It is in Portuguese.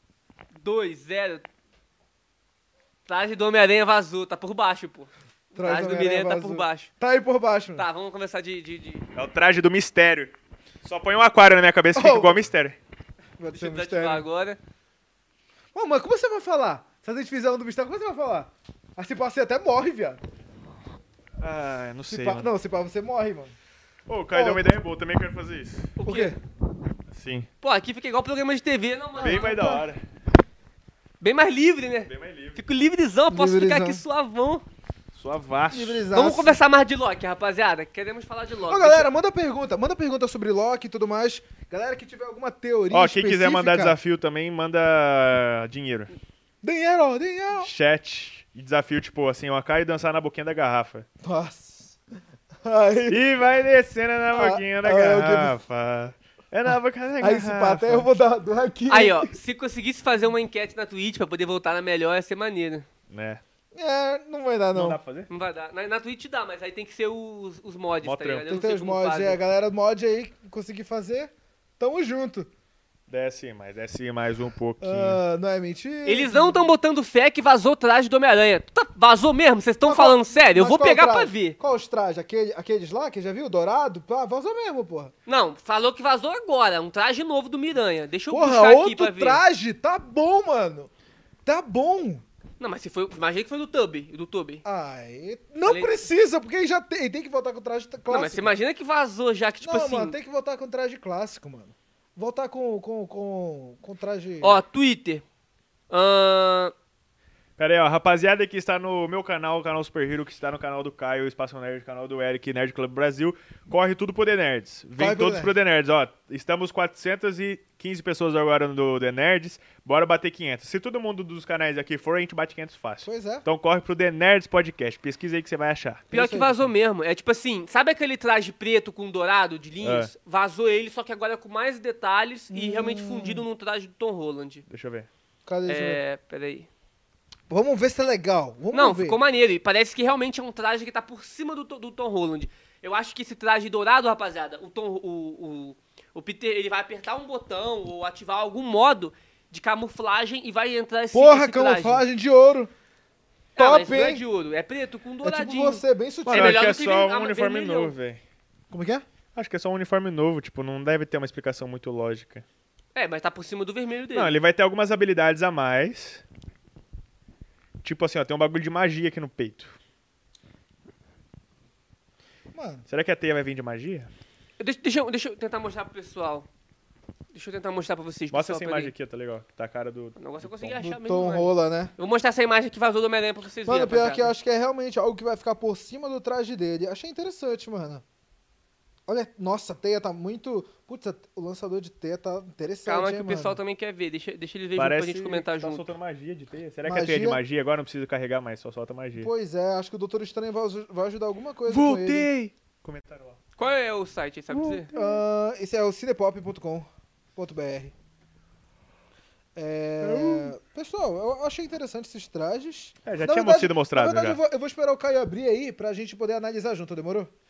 2, 0. Traje do Homem-Aranha vazou, tá por baixo, pô. Traje O Traje do do Homem-Aranha Miranha tá vazou. por baixo. Tá aí por baixo, mano. Tá, vamos começar de... de, de... É o traje do mistério. Só põe um aquário na minha cabeça e fica Oh. igual mistério. Vai Deixa ser eu um desativar mistério. agora. Ô, mano, como você vai falar? Se a gente fizer um do mistério, como você vai falar? Ah, se pá, você até morre, viado. Ah, não Se sei. pá- mano. Não, se pá, você morre, mano. Ô, Caio, Oh. deu uma ideia boa, eu também quero fazer isso. O quê? Sim. Pô, aqui fica igual programa de TV, não, mano. Bem mais da hora. Bem mais livre, né? Bem mais livre. Fico livrezão, posso ficar Livrezão. aqui suavão. Suavaço. Vamos conversar mais de Loki, rapaziada. Queremos falar de Loki. Ô, galera, manda pergunta. Manda pergunta sobre Loki e tudo mais. Galera que tiver alguma teoria Ó, quem quiser específica, mandar desafio também, manda dinheiro. Dinheiro, dinheiro. Chat. E desafio, tipo, assim, ó, Caio dançar na boquinha da garrafa. Nossa. Aí, E vai descendo na Ah, boquinha da ah, eu devo- garrafa. É na boca da garrafa. aí se pá, até eu vou dar do aqui. Aí, ó, se conseguisse fazer uma enquete na Twitch pra poder voltar na melhor, ia ser maneiro. É. É, não vai dar, não. Não dá pra fazer? Não vai dar. Na, na Twitch dá, mas aí tem que ser os, os mods, Mó tá ligado? Eu Tem não que ter sei os como mods, fazem. é, a galera mod aí, conseguir fazer, tamo junto. Desce mais, desce mais um pouquinho. Ah, não é mentira? Eles não estão botando fé que vazou o traje do Homem-Aranha. Tá- vazou mesmo? Vocês estão Mas qual- falando sério? Eu mas vou qual pegar o pra traje? ver. Qual os trajes? Aquele, aqueles lá que já viu? Dourado? Pá, vazou mesmo, porra. Não, falou que vazou agora. Um traje novo do Miranha. Deixa eu Porra, buscar aqui pra outro ver. traje? Tá bom, mano. Tá bom. Não, mas se foi. Imagina que foi do Tubby. Do Tubby. Ah, Aí. Não Falei- precisa, porque ele já tem. Ele tem que voltar com o traje clássico. Não, mas você imagina que vazou já, que tipo Não, assim. mano, tem que voltar com o traje clássico, mano. Voltar com. com. com. com o traje. Ó, Twitter. Ahn. Pera aí, ó, rapaziada que está no meu canal, o canal Super Hero, que está no canal do Caio, Espaço Nerd, canal do Eric, Nerd Club Brasil, corre tudo pro The Nerds. Vem Corre pro todos The pro The Nerds, ó. Estamos 415 pessoas agora no The Nerds, bora bater 500. Se todo mundo dos canais aqui for, a gente bate 500 fácil. Pois é. Então corre pro The Nerds Podcast, pesquisa aí que você vai achar. Pior Isso que aí. vazou mesmo. É tipo assim, sabe aquele traje preto com dourado de linhas? Vazou ele, só que agora é com mais detalhes Hum. e realmente fundido num traje do Tom Holland. Deixa eu ver. Cadê isso? É, peraí. Vamos ver se é legal. Vamos Não, ver. ficou maneiro. E parece que realmente é um traje que tá por cima do, To- do Tom Holland. Eu acho que esse traje dourado, rapaziada, o Tom. O, o, o Peter, ele vai apertar um botão ou ativar algum modo de camuflagem e vai entrar esse. Porra, esse traje. camuflagem de ouro. Ah, mas Top, não é hein? de ouro, é preto com É tipo douradinho. você, bem sutil. Mano, É eu acho melhor que é do que só ver- ah, um uniforme vermelhão. novo, velho. Como que é? Acho que é só um uniforme novo, tipo, não deve ter uma explicação muito lógica. É, mas tá por cima do vermelho dele. Não, ele vai ter algumas habilidades a mais. Tipo assim, ó, tem um bagulho de magia aqui no peito. Mano, Será que a teia vai vir de magia? Eu- Deixa, deixa, eu- deixa eu tentar mostrar pro pessoal. Deixa eu tentar mostrar pra vocês. pessoal, Mostra essa peraí. imagem aqui, ó, tá legal? Tá a cara do. Não, agora eu consegui achar do mesmo. Tom mano. Rola, né? Eu vou mostrar essa imagem que vazou do Homem-Aranha pra vocês Mano, verem. pior que eu rapaziada. acho que é realmente algo que vai ficar por cima do traje dele. Achei interessante, mano. Olha, nossa, a teia tá muito. Putz, a- o lançador de teia tá interessante. Calma hein, que o mano? pessoal tá também quer ver. Deixa, deixa ele ver junto pra Parece gente comentar que tá junto. soltando magia de teia. Será que a Magia? teia é de magia agora? Não precisa carregar mais, só solta magia. Pois é, acho que o Doutor Estranho vai, vai ajudar alguma coisa. Com ele. Voltei! Comentaram lá. Qual é o site, sabe dizer? Ah, esse é o cinepop.com.br. É... Pessoal, eu achei interessante esses trajes. Então- É, já Na tinha sido mostrado, Na verdade, já. Eu, vou, eu vou esperar o Caio abrir aí pra gente poder analisar junto, demorou?